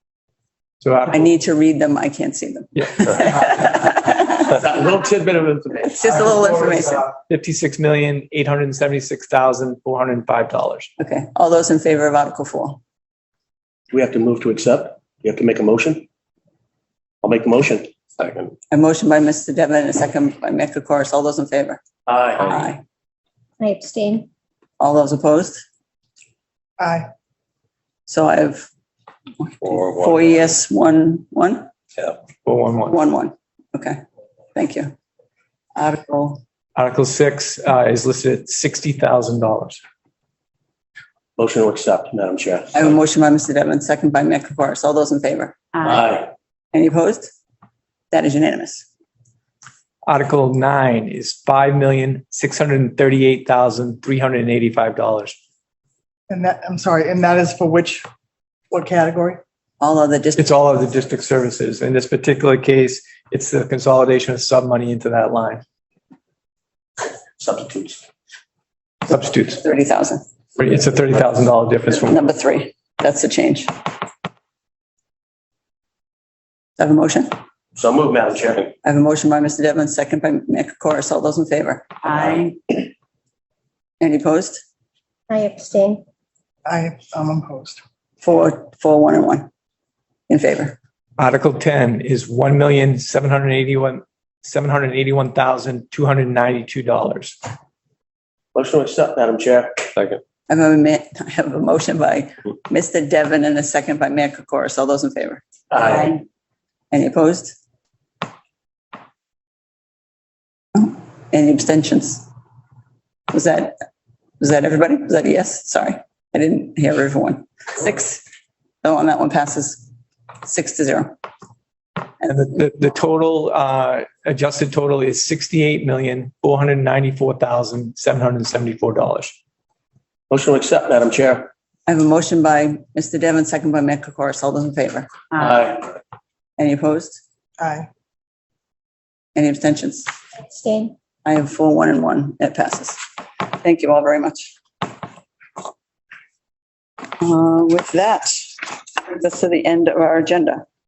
So I I, need to read them. I can't see them. It's a little tidbit of information. uh, just a little information. Fifty-six million, eight hundred and seventy-six thousand, four hundred and five dollars. Okay. All those in favor of Article Four? We have to move to accept. We have to make a motion. I'll make the motion. Second. A motion by Mr. Devon and a second by Mick Kokoris. All those in favor? Aye. I abstain. All those opposed? Aye. So I have Four, one. four yes, one, one, Four one one. one, one. Okay. Thank you. Article, Article six, uh, is listed at sixty thousand dollars. Motion to accept, Madam Chair. I have a motion by Mr. Devon, second by Mick Kokoris. All those in favor? Aye. Any opposed? That is unanimous. Article nine is five million, six hundred and thirty-eight thousand, three hundred and eighty-five dollars. And that, I'm sorry, and that is for which, what category? All other districts, It's all of the district services. In this particular case, it's the consolidation of sub money into that line. Substitutes. Substitutes. 30,000. It's a thirty thousand dollar difference from Number three, that's the change. Do I Have a motion? So move, Madam Chair. I have a motion by Mr. Devlin, second by Mick Corris. All those in favor? Aye. Any opposed? I abstain. I, I'm opposed. Four, four, one, and one. In favor. Article 10 is one million seven hundred eighty-one seven hundred eighty-one thousand two hundred ninety-two dollars Motion to accept, Madam Chair. Second. I have a, ma- I have a motion by Mr. Devon and a second by Mick Corris. All those in favor? Aye. Any opposed? No. Any abstentions? Was that, was that everybody? Was that a yes? Sorry, I didn't hear everyone. Six. So on that one passes six to zero. and the, the, the total uh adjusted total is sixty-eight million four hundred ninety-four thousand seven hundred seventy-four dollars Motion to accept, Madam Chair. I have a motion by Mr. Devon, second by Mick Kokoris. All those in favor? Aye. Any opposed? Aye. Any abstentions? Abstain. I have four, one, and one. It passes. Thank you all very much. Uh, With that, brings us to the end of our agenda.